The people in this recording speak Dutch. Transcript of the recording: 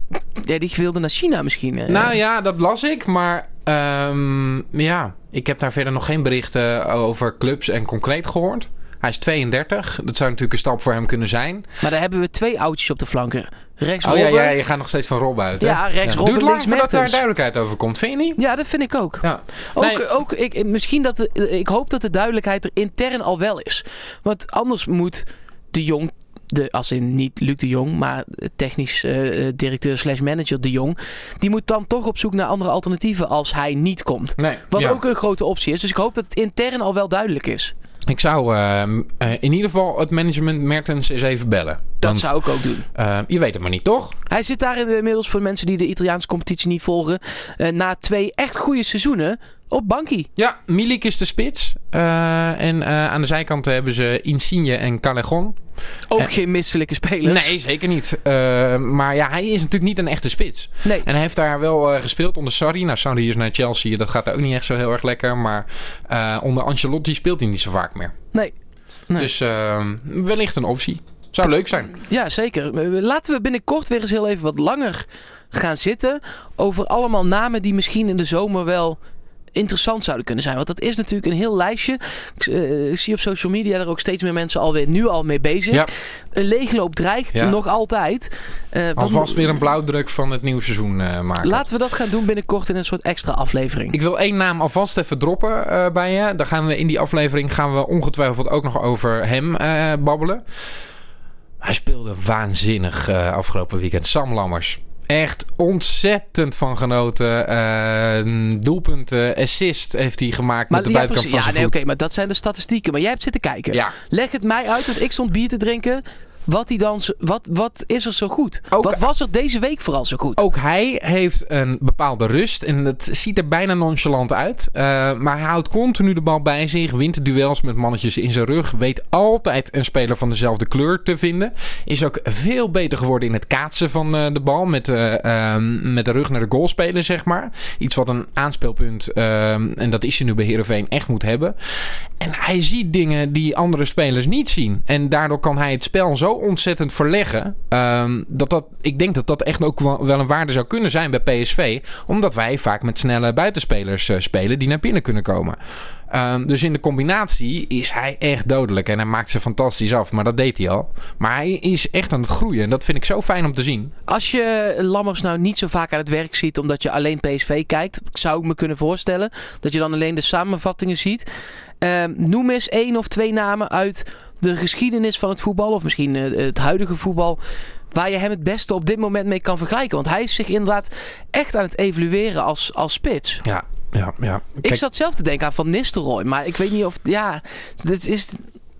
Ja, die wilde naar China misschien. Nou ja, dat las ik. Maar ehm, ja, ik heb daar verder nog geen berichten over clubs en concreet gehoord. Hij is 32. Dat zou natuurlijk een stap voor hem kunnen zijn. Maar daar hebben we twee oudjes op de flanken. Rechts Oh ja, Robben. ja, je gaat nog steeds van Rob uit. hè? Ja, rechts Het Robben, duurt lang voordat daar duidelijkheid over komt, vind je niet? Ja, dat vind ik ook. Ja. Ook, Nee. ook ik, misschien dat, ik hoop dat de duidelijkheid er intern al wel is. Want anders moet de Jong, de, als in niet Luc de Jong, maar technisch eh, eh, directeur slash manager de Jong, die moet dan toch op zoek naar andere alternatieven als hij niet komt. Nee, Wat ja. ook een grote optie is. Dus ik hoop dat het intern al wel duidelijk is. Ik zou ehm, eh, in ieder geval het management Mertens eens even bellen. Dat Want, zou ik ook doen. eh, je weet het maar niet, toch? Hij zit daar inmiddels voor mensen die de Italiaanse competitie niet volgen. na twee echt goede seizoenen op bankie. Ja, Milik is de spits. Eh, en eh, aan de zijkant hebben ze Insigne en Callejon. Ook geen misselijke spelers. Nee, zeker niet. Eh, maar ja, hij is natuurlijk niet een echte spits. Nee. En hij heeft daar wel gespeeld onder Sarri. Nou, Sarri is naar Chelsea. Dat gaat ook niet echt zo heel erg lekker. Maar onder Ancelotti speelt hij niet zo vaak meer. Nee. Nee. Dus eh, wellicht een optie. Zou leuk zijn. Ja, zeker. Laten we binnenkort weer eens heel even wat langer gaan zitten. Over allemaal namen die misschien in de zomer wel interessant zouden kunnen zijn. Want dat is natuurlijk een heel lijstje. Ik eh, zie op social media er ook steeds meer mensen alweer nu al mee bezig. Ja. Een leegloop dreigt Ja. nog altijd. Wat- Alvast weer een blauwdruk van het nieuwe seizoen eh, maken. Laten we dat gaan doen binnenkort in een soort extra aflevering. Ik wil één naam alvast even droppen bij je. Dan gaan we in die aflevering gaan we ongetwijfeld ook nog over hem babbelen. Hij speelde waanzinnig afgelopen weekend. Sam Lammers. Echt ontzettend van genoten. Eh, doelpunten, assist heeft hij gemaakt maar met de ja, buitenkant precies. van ja, zijn nee, oké, maar dat zijn de statistieken. Maar jij hebt zitten kijken. Ja, Leg het mij uit, want ik stond bier te drinken. Wat, die dan, zo- wat, wat is er zo goed? Ook- wat was er deze week vooral zo goed? Ook hij heeft een bepaalde rust en het ziet er bijna nonchalant uit. Eh, maar hij houdt continu de bal bij zich, wint duels met mannetjes in zijn rug. Weet altijd een speler van dezelfde kleur te vinden. Is ook veel beter geworden in het kaatsen van eh, de bal. Met, eh, ehm, met de rug naar de goal spelen, zeg maar. Iets wat een aanspeelpunt, ehm, en dat is hij nu bij Heerenveen, echt moet hebben. En hij ziet dingen die andere spelers niet zien. En daardoor kan hij het spel zo ontzettend verleggen. ehm, dat dat, ik denk dat dat echt ook wel een waarde zou kunnen zijn bij PSV. Omdat wij vaak met snelle buitenspelers eh, spelen die naar binnen kunnen komen. Ehm, dus in de combinatie is hij echt dodelijk. En hij maakt ze fantastisch af. Maar dat deed hij al. Maar hij is echt aan het groeien. En dat vind ik zo fijn om te zien. Als je Lammers nou niet zo vaak aan het werk ziet omdat je alleen PSV kijkt, zou ik me kunnen voorstellen dat je dan alleen de samenvattingen ziet. Ehm, noem eens één of twee namen uit de geschiedenis van het voetbal, of misschien eh, het huidige voetbal, waar je hem het beste op dit moment mee kan vergelijken. Want hij is zich inderdaad echt aan het evalueren als, als spits. Ja, ja, ja. ik zat zelf te denken aan Van Nistelrooy, maar ik weet niet of... Ja, dit is...